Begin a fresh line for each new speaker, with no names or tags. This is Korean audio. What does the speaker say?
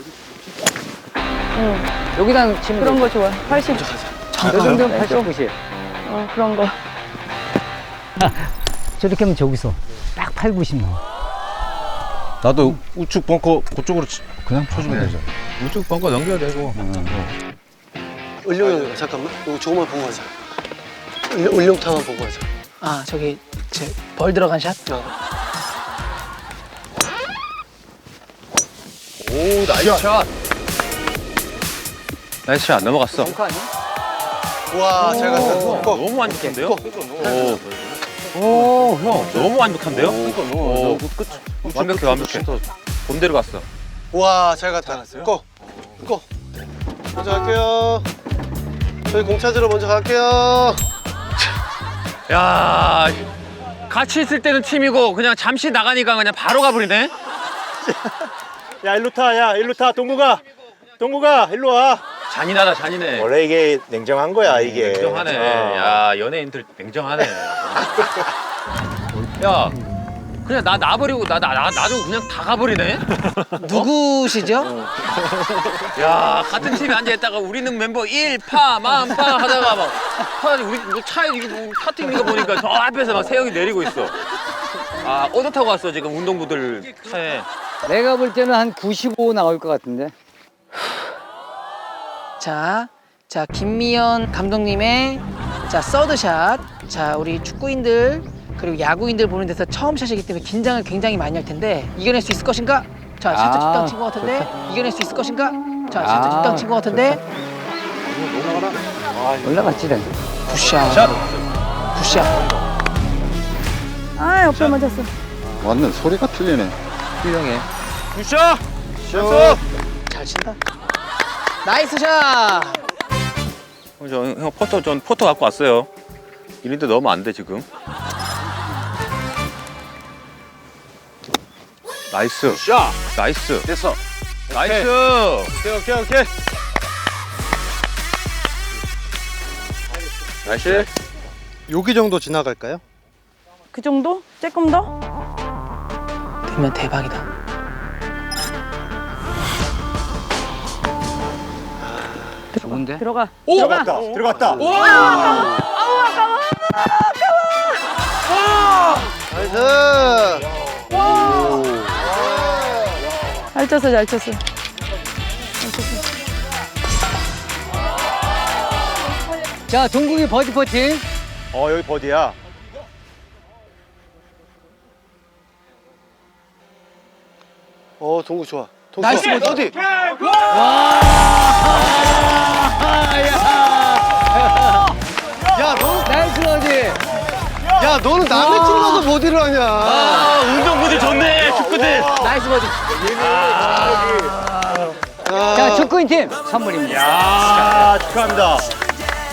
응,
여기다 치면
그런
돼.
거 좋아해. 80.
이 정도면 80, 90.
어, 그런 거.
저렇게 하면 저기서 딱 8, 90 나와.
나도 우측 벙커 그쪽으로 치- 그냥 쳐주면 되죠.
우측 벙커 넘겨야 되고.
을룡 잠깐만. 이거 조금만 보고 가자. 을룡, 을룡 타만 보고 가자.
아 저기 제벌 들어간 샷?
오, 나이스 샷. 나이스 샷 넘어갔어.
와, 잘 갔다. 고.
너무 완벽한데요? 오, 오, 형 너무 완벽한데요? 오, 끝. 완벽해, 완벽해. 본대로 갔어.
와, 잘 갔다. 고. 고. 먼저 갈게요. 저희 공 찾으러 먼저 갈게요.
야, 같이 있을 때는 팀이고 그냥 잠시 나가니까 그냥 바로 가버리네.
야 일로 타, 야 일로 타, 동구가, 동구가 일로 와.
잔인하다, 잔인해.
원래 이게 냉정한 거야 이게.
냉정하네.
어.
야, 연예인들 냉정하네. 야, 그냥 나 놔버리고 나, 나, 나, 나도 그냥 다 가버리네.
누구시죠?
야, 같은 팀에 앉아있다가 우리는 멤버 1, 파, 만, 파 하다가 막, 파, 우리 뭐 차에 이게 뭐거 보니까 저 앞에서 막 세영이 내리고 있어. 아, 오토 타고 왔어, 지금 운동부들 차에.
내가 볼 때는 한 95 나올 것 같은데.
자, 자 김미연 감독님의 자 서드샷. 자 우리 축구인들 그리고 야구인들 보는 데서 처음 샷이기 때문에 긴장을 굉장히 많이 할 텐데 이겨낼 수 있을 것인가? 자
아,
적당 친것 같은데
좋다.
이겨낼 수 있을 것인가? 자 살짝
아,
적당 친것 같은데
올라갔지, 래
굿샷. 굿샷.
아, 옆에 맞았어.
완전 소리가 틀리네.
훌륭해.
굿샷.
잘 친다. 나이스 샷.
어, 저, 형 포토 전 포토 갖고 왔어요. 이런데 넣으면 안 돼 지금. 나이스.
샷.
나이스.
됐어.
나이스.
오케이 오케이 오케이.
나이스.
여기 정도 지나갈까요?
그 정도? 조금 더?
되면 대박이다.
좋은데?
들어가.
들어갔다. 들어갔다.
나
잘 쳤어, 잘 쳤어.
자, 동국이 버디 퍼팅.
어 여기 버디야.
어, 동구 좋아. 동구
나이스
좋아.
버디.
어디? 야, 너,
나이스 버디.
야, 너는 남의 팀 가서 버디를 하냐?
나이스 버디.
아,
자, 축구인 팀 선물입니다.
야 축하합니다.